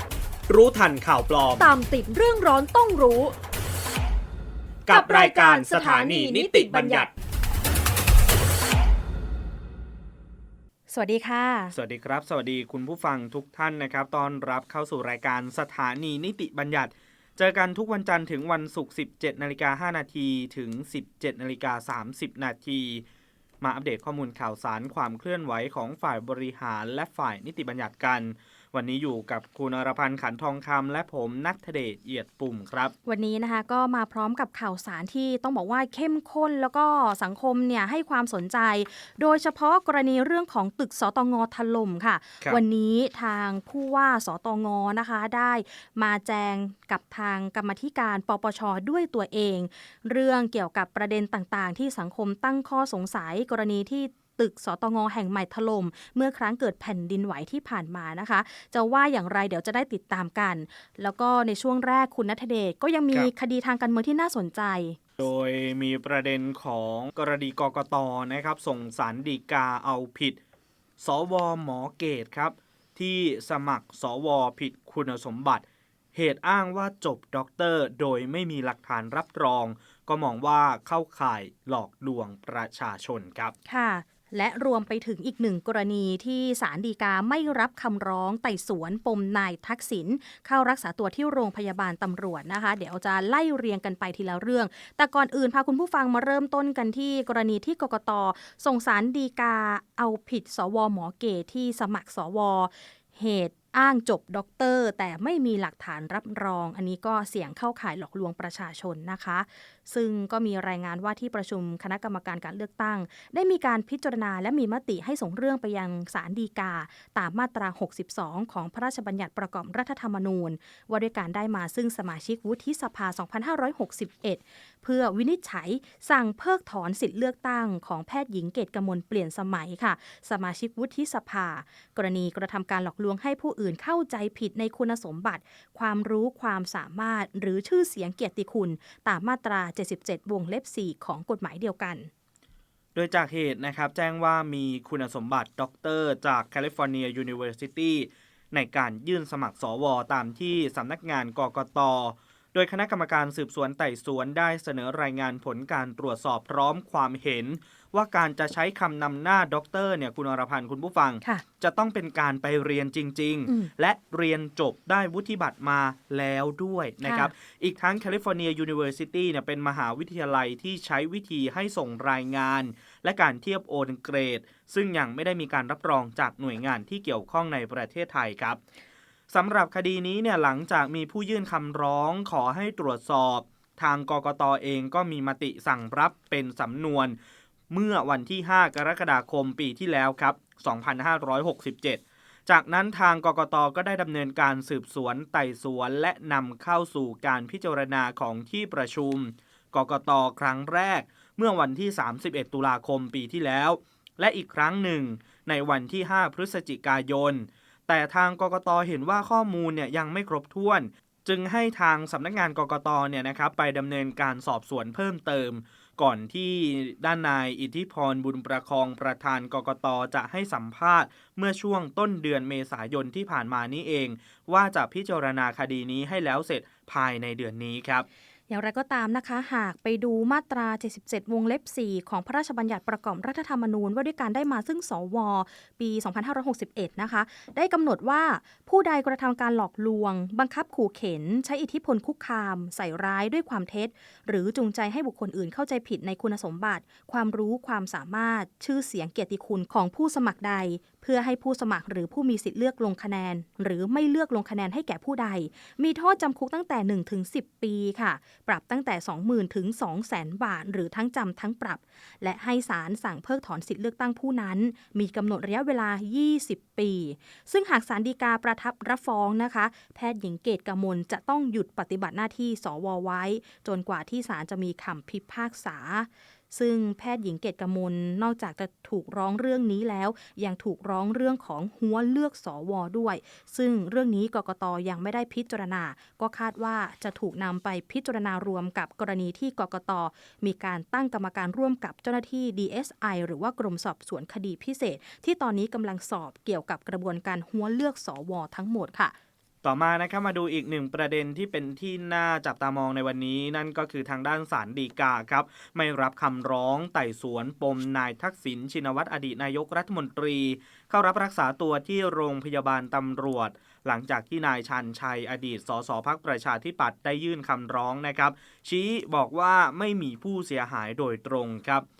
รู้ทันข่าวปลอม ตามติดเรื่องร้อนต้องรู้ กับรายการสถานีนิติบัญญัติ สวัสดีค่ะ สวัสดีครับ สวัสดีคุณผู้ฟังทุกท่านนะครับต้อนรับเข้าสู่รายการสถานีนิติบัญญัติเจอกันทุกวันจันทร์ถึงวันศุกร์ 17 นาฬิกา 5 นาที ถึง 17 นาฬิกา 30 นาที มาอัปเดตข้อมูลข่าวสารความเคลื่อนไหวของฝ่ายบริหารและฝ่ายนิติบัญญัติกัน วันนี้อยู่กับคุณอรพันธ์ขันทองคำและผมนัทเดชเอียดปุ่มครับ วันนี้นะคะก็มาพร้อมกับข่าวสารที่ต้องบอกว่าเข้มข้นแล้วก็สังคมเนี่ยให้ความสนใจ โดยเฉพาะกรณีเรื่องของตึกสตงถล่มค่ะครับวันนี้ทางผู้ว่าสตงนะคะได้มาแจงกับทางกรรมธิการปปชด้วยตัวเอง เรื่องเกี่ยวกับประเด็นต่างๆ ที่สังคมตั้งข้อสงสัยกรณีที่ ตึกสตงแห่งใหม่ถล่มเมื่อครั้งเกิดแผ่นดินไหวที่ผ่านมานะคะ จะว่าอย่างไรเดี๋ยวจะได้ติดตามกัน แล้วก็ในช่วงแรกคุณนัทเดชก็ยังมีครับคดีทางการเมืองที่น่าสนใจโดยมีประเด็นของกรณีกกตนะครับ ส่งสารดีกาเอาผิด สวหมอเกตครับ ที่สมัครสวผิดคุณสมบัติ เหตุอ้างว่าจบด็อกเตอร์โดยไม่มีหลักฐานรับรอง ก็มองว่าเข้าข่ายหลอกลวงประชาชนครับค่ะ และรวมไปถึงอีกหนึ่งกรณีที่ศาลฎีกาไม่รับคำร้องไต่สวนปมนายทักษิณเข้ารักษาตัวที่โรงพยาบาลตำรวจนะคะ เดี๋ยวจะไล่เรียงกันไปทีละเรื่อง แต่ก่อนอื่นพาคุณผู้ฟังมาเริ่มต้นกันที่กรณีที่กกตส่งสารฎีกาเอาผิดสวหมอเกตที่สมัครสว เหตุอ้างจบด็อกเตอร์ แต่ไม่มีหลักฐานรับรอง อันนี้ก็เสี่ยงเข้าข่ายหลอกลวงประชาชนนะคะซึ่งก็มีรายงานว่าที่ประชุมคณะกรรมการการเลือกตั้ง ได้มีการพิจารณาและมีมติให้ส่งเรื่องไปยังศาลฎีกา ตามมาตรา 62 ของพระราชบัญญัติประกอบรัฐธรรมนูญ ว่าด้วยการได้มาซึ่งสมาชิกวุฒิสภา 2561 เพื่อวินิจฉัยสั่งเพิกถอนสิทธิเลือกตั้งของแพทย์หญิงเกตกมลเปลี่ยนสมัยค่ะ สมาชิกวุฒิสภา กรณีกระทำการหลอกลวงให้ผู้อื่นเข้าใจผิดในคุณสมบัติ ความรู้ความสามารถหรือชื่อเสียงเกียรติคุณ ตามมาตรา77 วงเล็บ 4 ของกฎหมายเดียวกัน โดยจากเหตุนะครับแจ้งว่ามีคุณสมบัติด็อกเตอร์จากแคลิฟอร์เนียยูนิเวอร์ซิตี้ในการยื่นสมัครสวตามที่สำนักงานกกตโดยคณะกรรมการสืบสวนไต่สวนได้เสนอรายงานผลการตรวจสอบพร้อมความเห็น ว่าการจะใช้คำนำหน้าด็อกเตอร์เนี่ยคุณอรพันธ์คุณผู้ฟังค่ะจะต้องเป็นการไปเรียนจริงอืมๆและเรียนจบได้วุฒิบัตรมาแล้วด้วยนะครับ อีกทั้งแคลิฟอร์เนียยูนิเวอร์ซิตี้เนี่ยเป็นมหาวิทยาลัยที่ใช้วิธีให้ส่งรายงาน และการเทียบโอนเกรด ซึ่งยังไม่ได้มีการรับรองจากหน่วยงานที่เกี่ยวข้องในประเทศไทยครับสำหรับคดีนี้เนี่ยหลังจากมีผู้ยื่นคำร้องขอให้ตรวจสอบ ทางกกตเองก็มีมติสั่งรับเป็นสำนวน เมื่อวันที่ 5 กรกฎาคมปีที่แล้วครับ 2567 จากนั้นทางกกตก็ได้ดำเนินการสืบสวนไต่สวนและนำเข้าสู่การพิจารณาของที่ประชุม กกตครั้งแรก เมื่อวันที่ 31 ตุลาคมปีที่แล้ว และอีกครั้งหนึ่ง ในวันที่ 5 พฤศจิกายน แต่ทางกกตเห็นว่าข้อมูลเนี่ยยังไม่ครบถ้วน จึงให้ทางสำนักงานกกตเนี่ยนะครับไปดำเนินการสอบสวนเพิ่มเติม ก่อนที่ด้านนายอิทธิพรบุญประคองประธานกกตจะให้สัมภาษณ์ เมื่อช่วงต้นเดือนเมษายนที่ผ่านมานี้เอง ว่าจะพิจารณาคดีนี้ให้แล้วเสร็จภายในเดือนนี้ครับ อย่างไรก็ตามนะคะ หากไปดูมาตรา 77 วงเล็บ 4 ของพระราชบัญญัติประกอบรัฐธรรมนูญว่าด้วยการได้มาซึ่งสว ปี 2561 นะคะ ได้กำหนดว่าผู้ใดกระทำการหลอกลวง บังคับขู่เข็น ใช้อิทธิพลคุกคาม ใส่ร้ายด้วยความเท็จ หรือจูงใจให้บุคคลอื่นเข้าใจผิดในคุณสมบัติ ความรู้ความสามารถ ชื่อเสียงเกียรติคุณของผู้สมัครใด เพื่อให้ผู้สมัครหรือผู้มีสิทธิ์เลือกลงคะแนน หรือไม่เลือกลงคะแนนให้แก่ผู้ใด มีโทษจำคุกตั้งแต่1ถึง10 ปีค่ะ ปรับตั้งแต่ 20,000ถึง200,000 บาท หรือทั้งจำทั้งปรับ และให้ศาลสั่งเพิกถอนสิทธิเลือกตั้งผู้นั้น มีกำหนดระยะเวลา 20 ปี ซึ่งหากศาลฎีกาประทับรับฟ้องนะคะ แพทย์หญิงเกตกมลจะต้องหยุดปฏิบัติหน้าที่สวไว้ จนกว่าที่ศาลจะมีคำพิพากษา ซึ่งแพทย์หญิงเกตกมลนอกจากจะถูกร้องเรื่องนี้แล้ว ยังถูกร้องเรื่องของหัวเลือกสอวอด้วย ซึ่งเรื่องนี้กกตยังไม่ได้พิจารณา ก็คาดว่าจะถูกนำไปพิจารณารวมกับกรณีที่กกตมีการตั้งกรรมการร่วมกับเจ้าหน้าที่ DSI หรือว่ากรมสอบสวนคดีพิเศษ ที่ตอนนี้กำลังสอบเกี่ยวกับกระบวนการหัวเลือกสอวอทั้งหมดค่ะ ต่อมานะครับมาดูอีกหนึ่งประเด็นที่เป็นที่น่าจับตามองในวันนี้ นั่นก็คือทางด้านศาลฎีกาครับ ไม่รับคำร้องไต่สวนปมนายทักษิณชินวัตรอดีตนายกรัฐมนตรี เข้ารับรักษาตัวที่โรงพยาบาลตำรวจ หลังจากที่นายชันชัยอดีตสสพักประชาธิปัตย์ได้ยื่นคำร้องนะครับ ชี้บอกว่าไม่มีผู้เสียหายโดยตรงครับ